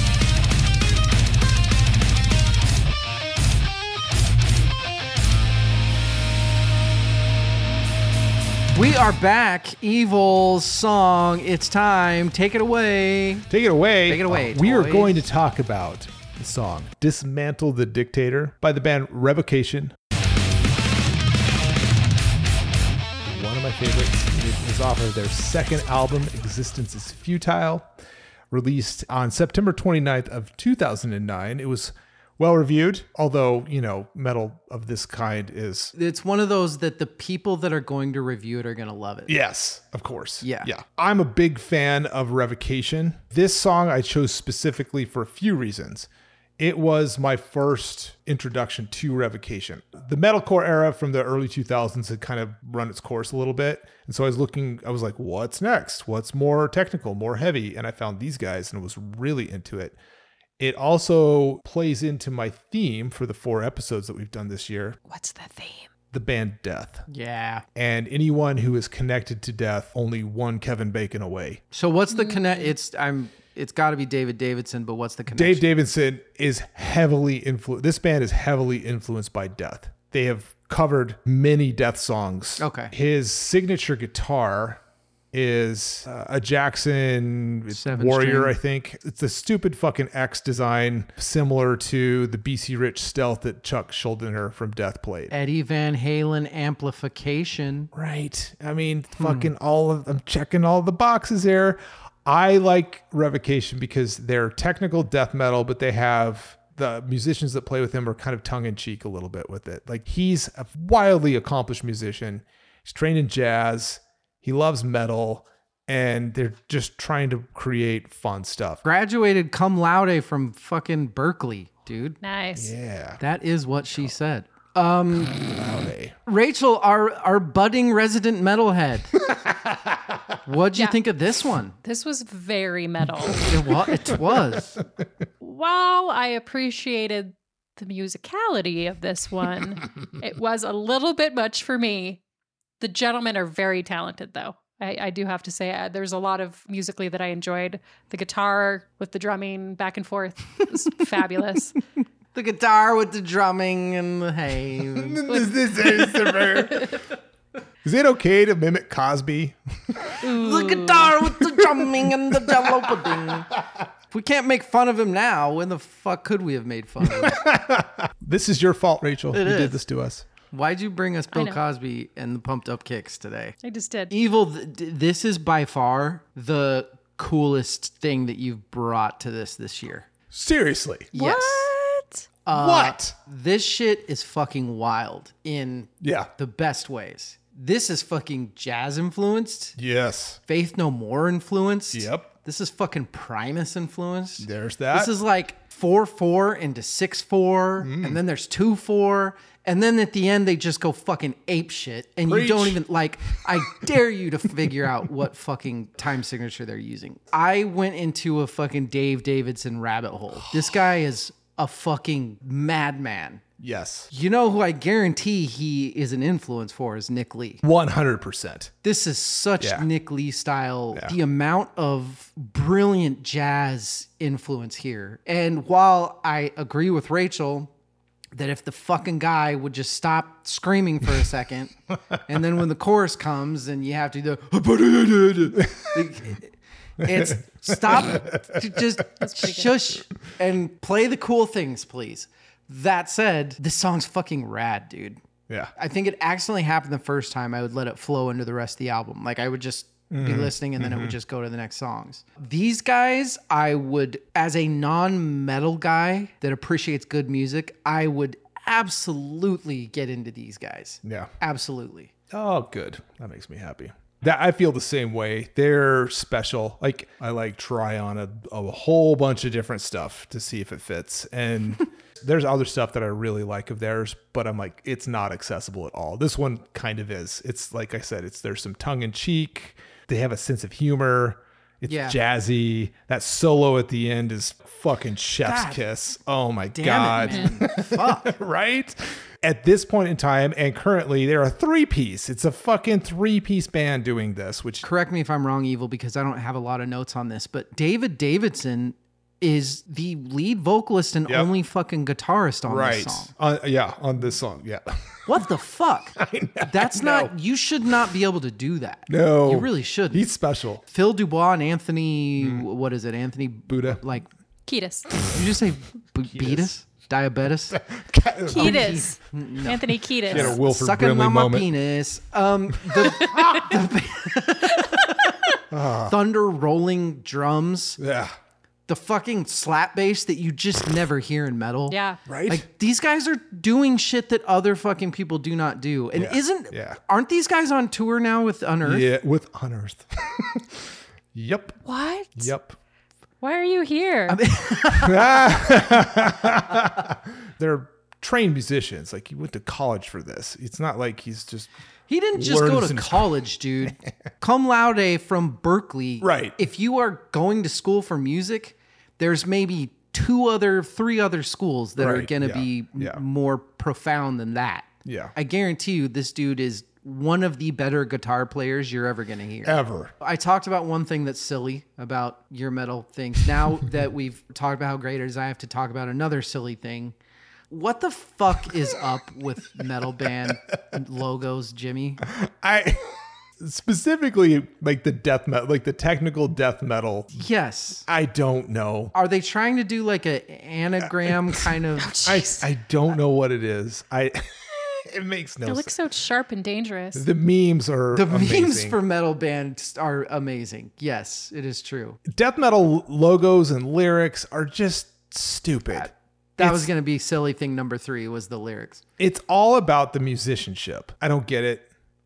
We are back. Evil song. It's time. Take it away. Take it away. Take it away, we are toys. going to talk about the song Dismantle the Dictator by the band Revocation. One of my favorites. It is off of their second album, Existence is Futile, released on September 29th of 2009. It was well reviewed, although, you know, metal of this kind is It's one of those that the people that are going to review it are going to love it. Yes, of course. Yeah. Yeah. I'm a big fan of Revocation. This song I chose specifically for a few reasons. It was my first introduction to Revocation. The metalcore era from the early 2000s had kind of run its course a little bit. And so I was looking, I was like, what's next? What's more technical, more heavy? And I found these guys and was really into it. It also plays into my theme for the four episodes that we've done this year What's the theme? the band Death Yeah. and anyone who is connected to death only one Kevin Bacon away. So what's the connect? It's I'm. It's got to be David Davidson, but what's the connection? Dave Davidson is heavily influenced. This band is heavily influenced by death. They have covered many death songs. Okay. His signature guitar is uh, a Jackson it's Seven Warrior, string. I think. It's a stupid fucking X design similar to the BC Rich stealth that Chuck Schuldiner from Death played. Eddie Van Halen amplification. Right. I mean, fucking all of I'm checking all the boxes here. I like Revocation because they're technical death metal, but they have the musicians that play with him are kind of tongue in cheek a little bit with it. Like he's a wildly accomplished musician. He's trained in jazz. He loves metal, and they're just trying to create fun stuff. Graduated cum laude from fucking Berkeley, dude. Nice. Yeah. That is what she said. Um, Howdy. Rachel, our our budding resident metalhead. What'd you Yeah. think of this one? This was very metal. It was. It was. While I appreciated the musicality of this one, it was a little bit much for me. The gentlemen are very talented, though. I, I do have to say, uh, there's a lot of musically that I enjoyed. The guitar with the drumming back and forth was fabulous. the guitar with the drumming and the hay. This is- this is- Is it okay to mimic Cosby? the guitar with the drumming and the jello pudding. If we can't make fun of him now, when the fuck could we have made fun of him? This is your fault, Rachel. you is. did this to us. Why'd you bring us Bill know. Cosby and the pumped up kicks today? I just did. Evil, th- d- this is by far the coolest thing that you've brought to this this year. Seriously. Yes. What? what? This shit is fucking wild in Yeah. the best ways. This is fucking jazz influenced, Yes. Faith No More influenced. Yep. This is fucking Primus influenced. There's that. This is like four four into six four, Mm. and then there's two four, and then at the end they just go fucking ape shit, and you don't Preach. even like. I dare you to figure out what fucking time signature they're using. I went into a fucking Dave Davidson rabbit hole. This guy is a fucking madman. Yes. You know who I guarantee he is an influence for is Nick Lee. 100%. This is such Yeah. Nick Lee style. Yeah. The amount of brilliant jazz influence here. And while I agree with Rachel that if the fucking guy would just stop screaming for a second, and then when the chorus comes and you have to do the it's stop j- just shush and play the cool things, please. That said, this song's fucking rad, dude. Yeah. I think it accidentally happened the first time. I would let it flow into the rest of the album. Like I would just be Mm-hmm. listening and then it would just go to the next songs. These guys, I would, as a non metal guy that appreciates good music, I would absolutely get into these guys. Yeah. Absolutely. Oh, good. That makes me happy. That I feel the same way. They're special. Like I like try on a, a whole bunch of different stuff to see if it fits. And there's other stuff that I really like of theirs, but I'm like, it's not accessible at all. This one kind of is. It's like I said, it's there's some tongue in cheek. They have a sense of humor. It's Yeah. jazzy. That solo at the end is fucking chef's God kiss. Oh my Damn god. it, man. Fuck. right? At this point in time and currently, they're a three piece. It's a fucking three piece band doing this, which Correct me if I'm wrong, Evil, because I don't have a lot of notes on this, but David Davidson is the lead vocalist and Yep. only fucking guitarist on right, this song. Uh, yeah, on this song, yeah, What the fuck? That's not. You should not be able to do that. no, you really shouldn't. He's Mm. special, Phil Dubois and Anthony. What is it? Anthony Buddha. Like Ketis. did you just say b- betis? Diabetes? Ketis. Anthony Ketis. Get a Wilford Sucking Brimley on my moment. penis. Um, the, Ah. the- thunder rolling drums. Yeah, The fucking slap bass that you just never hear in metal. Yeah. right. Like these guys are doing shit that other fucking people do not do. And isn't yeah. aren't these guys on tour now with Unearth? yeah, with unearthed. yep, What? yep. Why are you here? They're trained musicians. Like he went to college for this. It's not like he's just He didn't just go Learns to and- college, dude. Cum laude from Berkeley. Right. If you are going to school for music, there's maybe two other, three other schools that are Right, going to yeah, be m- yeah. more profound than that. Yeah. I guarantee you, this dude is one of the better guitar players you're ever going to hear. ever. I talked about one thing that's silly about your metal things. Now that we've talked about how great it is, I have to talk about another silly thing. What the fuck is up with metal band logos, Jimmy? I specifically like the death metal, like the technical death metal. Yes. I don't know. Are they trying to do like a anagram kind of? I, I don't know what it is. I it makes no It sense. looks so sharp and dangerous. The memes are The memes amazing. for metal bands are amazing. Yes, it is true. death metal logos and lyrics are just stupid. That was going to be silly thing number three was the lyrics. It's all about the musicianship. I don't get it.